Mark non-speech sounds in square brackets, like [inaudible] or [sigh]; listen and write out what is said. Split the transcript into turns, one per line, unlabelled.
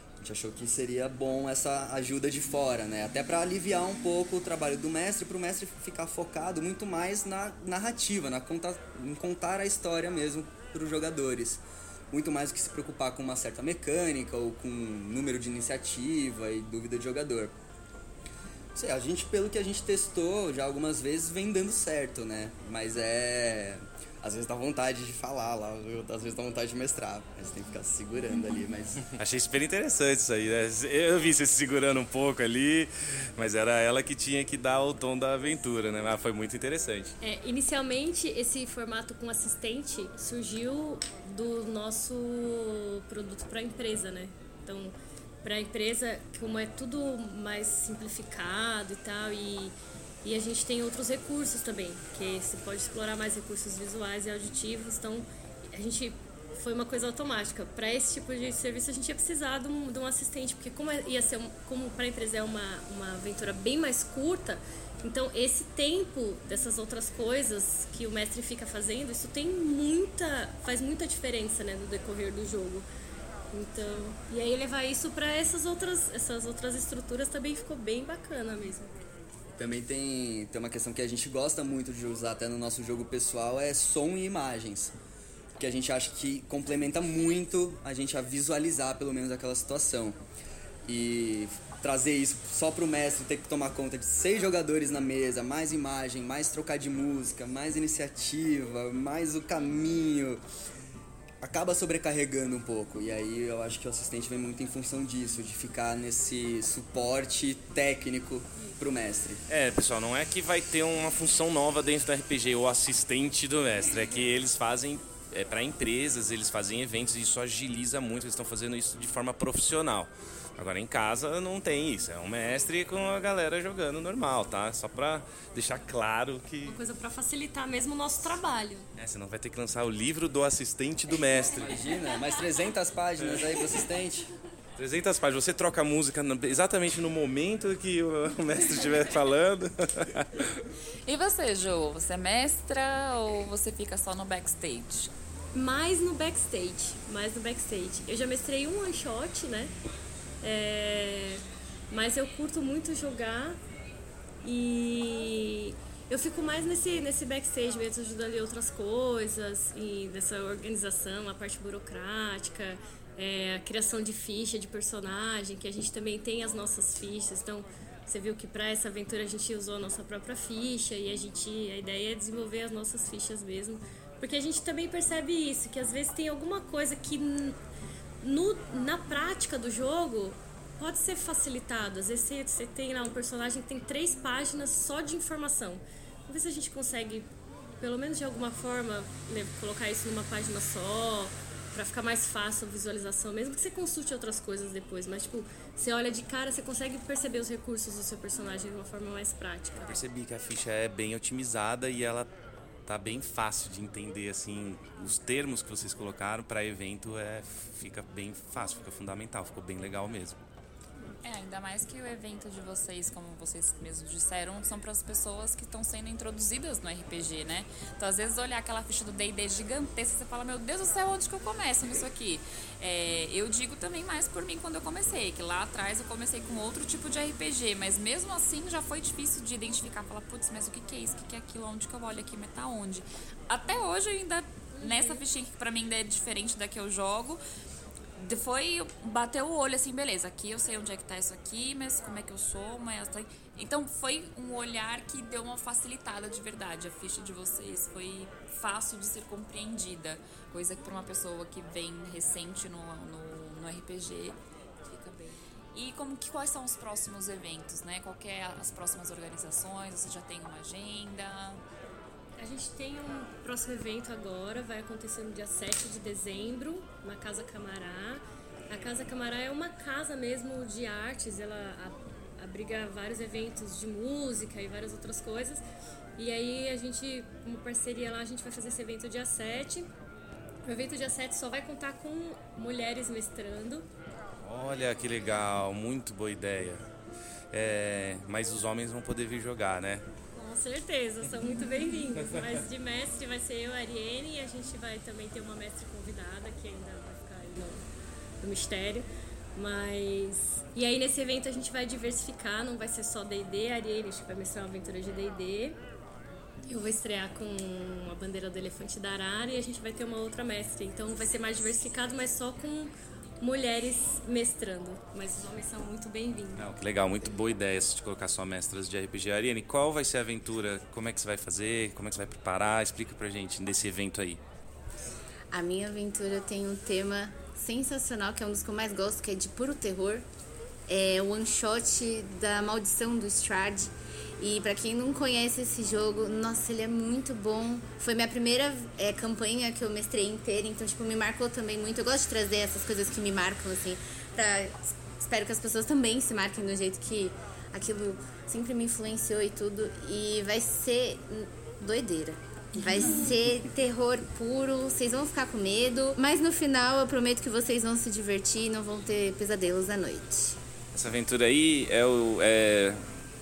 gente achou que seria bom essa ajuda de fora, né? Até para aliviar um pouco o trabalho do mestre, para o mestre ficar focado muito mais na narrativa, na conta, em contar a história mesmo para os jogadores. Muito mais do que se preocupar com uma certa mecânica ou com número de iniciativa e dúvida de jogador. Sei, a gente, pelo que a gente testou já algumas vezes, vem dando certo, né? Mas é. Às vezes dá vontade de falar lá, às vezes dá vontade de mestrar, mas tem que ficar se segurando ali, mas. [laughs]
Achei super interessante isso aí, né? Eu vi você se segurando um pouco ali, mas era ela que tinha que dar o tom da aventura, né? Mas foi muito interessante.
É, inicialmente, esse formato com assistente surgiu do nosso produto para a empresa, né? Então, para a empresa, como é tudo mais simplificado e tal, e, e a gente tem outros recursos também, que se pode explorar mais recursos visuais e auditivos, então a gente foi uma coisa automática. Para esse tipo de serviço a gente ia precisar de um, de um assistente, porque como é, ia ser como para a empresa é uma, uma aventura bem mais curta, então esse tempo dessas outras coisas que o mestre fica fazendo, isso tem muita faz muita diferença, né, no decorrer do jogo. Então, e aí levar isso para essas outras essas outras estruturas também ficou bem bacana mesmo.
Também tem, tem uma questão que a gente gosta muito de usar até no nosso jogo pessoal, é som e imagens. Que a gente acha que complementa muito a gente a visualizar pelo menos aquela situação. E trazer isso só pro mestre ter que tomar conta de seis jogadores na mesa, mais imagem, mais trocar de música, mais iniciativa, mais o caminho acaba sobrecarregando um pouco. E aí eu acho que o assistente vem muito em função disso, de ficar nesse suporte técnico pro mestre.
É, pessoal, não é que vai ter uma função nova dentro do RPG, o assistente do mestre, é que eles fazem é, para empresas, eles fazem eventos e isso agiliza muito, eles estão fazendo isso de forma profissional. Agora em casa não tem isso, é um mestre com a galera jogando normal, tá? Só pra deixar claro que.
Uma coisa para facilitar mesmo o nosso trabalho.
É, você não vai ter que lançar o livro do assistente do mestre.
Imagina, mais 300 páginas aí pro assistente.
300 páginas, você troca a música exatamente no momento que [laughs] o mestre estiver falando.
e você, Jo? Você é mestra ou você fica só no backstage?
Mais no backstage, mais no backstage. Eu já mestrei um one shot, né? É, mas eu curto muito jogar e eu fico mais nesse, nesse backstage mesmo, ajudando em outras coisas, e nessa organização, a parte burocrática, é, a criação de ficha de personagem, que a gente também tem as nossas fichas. Então, você viu que para essa aventura a gente usou a nossa própria ficha e a gente a ideia é desenvolver as nossas fichas mesmo, porque a gente também percebe isso, que às vezes tem alguma coisa que no, na prática do jogo pode ser facilitado. Às vezes você, você tem lá um personagem que tem três páginas só de informação. Vamos ver se a gente consegue, pelo menos de alguma forma, colocar isso numa página só, para ficar mais fácil a visualização, mesmo que você consulte outras coisas depois. Mas, tipo, você olha de cara, você consegue perceber os recursos do seu personagem de uma forma mais prática.
Eu percebi que a ficha é bem otimizada e ela tá bem fácil de entender assim os termos que vocês colocaram para evento é fica bem fácil fica fundamental ficou bem legal mesmo
é, ainda mais que o evento de vocês, como vocês mesmos disseram, são para as pessoas que estão sendo introduzidas no RPG, né? Então, às vezes, olhar aquela ficha do D&D gigantesca, você fala, meu Deus do céu, onde que eu começo nisso aqui? É, eu digo também mais por mim quando eu comecei, que lá atrás eu comecei com outro tipo de RPG, mas mesmo assim já foi difícil de identificar, falar, putz, mas o que, que é isso? O que, que é aquilo? Onde que eu olho aqui? Mas tá onde? Até hoje eu ainda, nessa fichinha que pra mim ainda é diferente da que eu jogo, foi bater o olho assim, beleza, aqui eu sei onde é que tá isso aqui, mas como é que eu sou, mas tá... Então foi um olhar que deu uma facilitada de verdade. A ficha de vocês foi fácil de ser compreendida, coisa que para uma pessoa que vem recente no, no, no, RPG fica bem. E como que quais são os próximos eventos, né? Qual é as próximas organizações? Você já tem uma agenda?
A gente tem um próximo evento agora, vai acontecer no dia 7 de dezembro, na Casa Camará. A Casa Camará é uma casa mesmo de artes, ela abriga vários eventos de música e várias outras coisas. E aí a gente, como parceria lá, a gente vai fazer esse evento dia 7. O evento dia 7 só vai contar com mulheres mestrando.
Olha que legal, muito boa ideia. É, mas os homens vão poder vir jogar, né?
Certeza, são muito bem-vindos. Mas de mestre vai ser eu, a Ariane, e a gente vai também ter uma mestre convidada, que ainda vai ficar aí no, no mistério. Mas. E aí nesse evento a gente vai diversificar, não vai ser só DD, Ariane acho que vai mestrar uma aventura de DD. Eu vou estrear com a bandeira do elefante da Arara e a gente vai ter uma outra mestre. Então vai ser mais diversificado, mas só com mulheres mestrando, mas os homens são muito bem-vindos.
Que legal, muito boa ideia de colocar só mestras de RPG. Ariane, qual vai ser a aventura? Como é que você vai fazer? Como é que você vai preparar? Explica pra gente desse evento aí.
A minha aventura tem um tema sensacional, que é um dos que eu mais gosto, que é de puro terror. É o one shot da Maldição do Strade e para quem não conhece esse jogo, nossa, ele é muito bom. Foi minha primeira é, campanha que eu mestrei inteira, então, tipo, me marcou também muito. Eu gosto de trazer essas coisas que me marcam, assim. Espero que as pessoas também se marquem do jeito que aquilo sempre me influenciou e tudo. E vai ser doideira. Vai ser terror puro, vocês vão ficar com medo, mas no final eu prometo que vocês vão se divertir e não vão ter pesadelos à noite.
Essa aventura aí é o é